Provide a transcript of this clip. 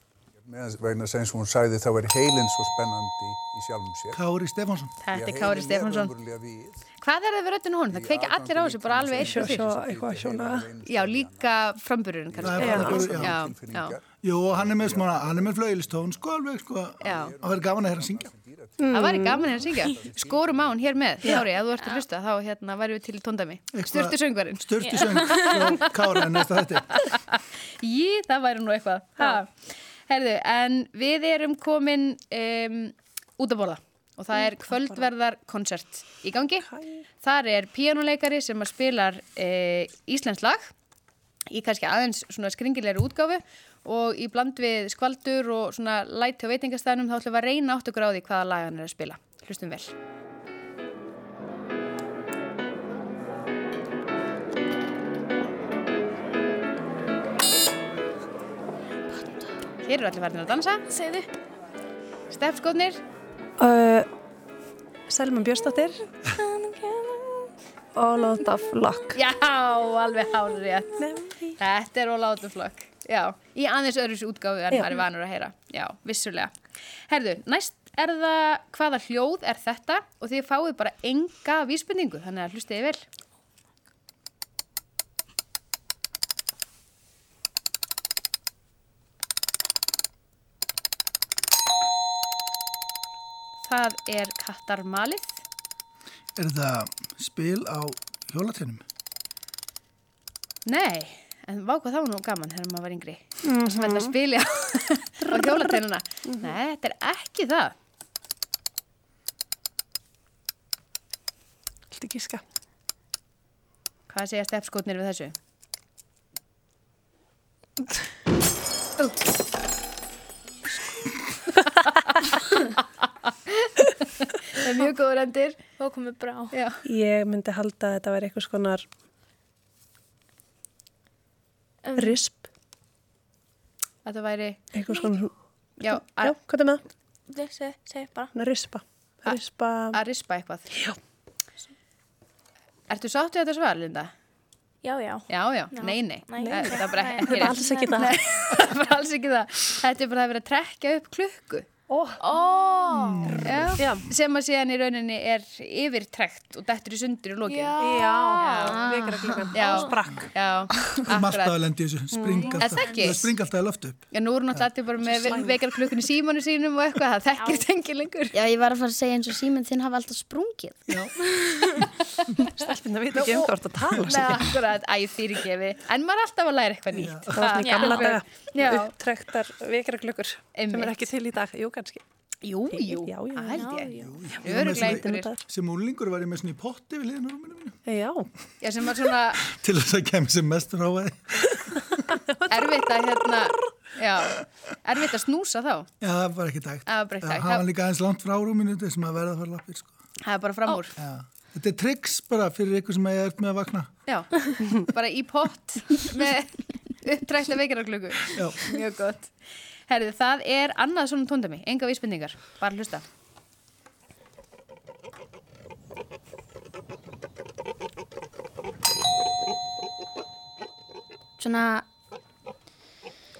Meðan vegna sem hún sagði þá er heilin svo spennandi í sjálfum sér. Kári Stefánsson. Þetta er Kári Stefánsson Hvað er það við röddunum hún? Það kveikja allir á þessu bara alveg eins og Svo fyrr eitthvað svona. Já, líka framburðurinn kannski Það er framburður, já. já. Já, já. Jú, og hann er með smá, hann er með flögilistón, sko alveg, sko. Já. Og það er gaman að hérna syngja. Það væri gaman hérna að syngja Skorum á hún hér með, Kári, ef þú ert að hlusta þá hérna væri við til í tóndæmi Styrtu söngvarinn Störti söng frá Kára en næsta þetta. Jí, það væri nú eitthvað ha. Herðu, en við erum komin um, út að borða og það er kvöldverðarkonsert í gangi. Þar er píanuleikari sem að spilar e, Íslands lag í kannski aðeins svona skringilegri útgáfu og í bland við skvaldur og svona læti á veitingastæðnum þá ætlum við að reyna átt okkur á því hvaða lag hann er að spila. Hlustum vel. Hér eru allir verðin að dansa. Segðu. Stefskotnir, Uh, Selma Björnsdóttir All of the flock Já, alveg hárið Þetta er All Out of Luck Já, í aðeins öðru útgáfu en Já. maður er vanur að heyra Já, vissulega Herðu, næst er það hvaða hljóð er þetta og þið fáið bara enga vísbendingu þannig að hlustiði vel Það er kattarmalið Er það spil á hjólatinum? Nei, en vá hvað það var nú gaman þegar maður var yngri. Sem þetta spili á, á hjólateinuna. Nei, þetta er ekki það. Þetta gíska. Hvað segja stefnskotnir við þessu? Það er mjög góður endir. Þá komið brá. Já. Ég myndi halda að þetta væri eitthvað skonar Um, risp, Þetta væri, eitthvað skonar já, Já, að, hvað er með það? Nei, seg, seg bara. Svona rispa. Ah. Rispa, að rispa eitthvað. Já. Ertu sáttu þetta svar, Linda? Já, já. Já, já, Já. nei, nei, Nei. Það, það er bara Nei. ekki Þetta er alls ekki það. Nei, það er bara alls ekki það Þetta er bara að vera að trekja upp klukku oh. Oh. Mm. Já. sem að síðan í rauninni er yfirtrekt og dettur í sundur í lokin Já. Já. vekara klukkan. Já. Sprakk. Já, Um alltaf að akkurat Mm. lendi þessu, spring Er alltaf. það ekki? Það spring alltaf að loftu upp. Já, nú eru náttúrulega allir bara með vekar klukkun í símanu sínum og eitthvað, það þekkir þetta enginn lengur Já, ég var að fara að segja eins og síminn þinn hafa alltaf sprungið. Stelpinn að vita ekki um hvað þú ert að tala. Nei, akkurat, æ, fyrirgefi En maður er alltaf að læra eitthvað nýtt Það var svona í gamla daga. Já. Upptrektar vekara klukkur sem Einmitt. er ekki til í dag. Jú, kannski. Jú, jú, Já, já. það held ég Ég var með Örugglega svona- einhverjir. Sem úlingur var ég með svona í potti við liðinu rúminu mínu. Já. Já, sem var svona Til þess að kemur sem mest ráðaði. erfitt að hérna Já, erfitt að snúsa þá Já, það var ekki dægt. Það var bara ekki hægt. Það var líka aðeins langt frá rúminu þessum að verða að fara lappir, sko. Það er bara fram úr. Já. Þetta er triks bara fyrir ykkur sem ég er með að vakna. Já, bara í pott með uppdrækta vekjararklöku. Já. Mjög gott. Herði, það er annað svona tóndami, enga vísbendingar, bara hlusta. Svona,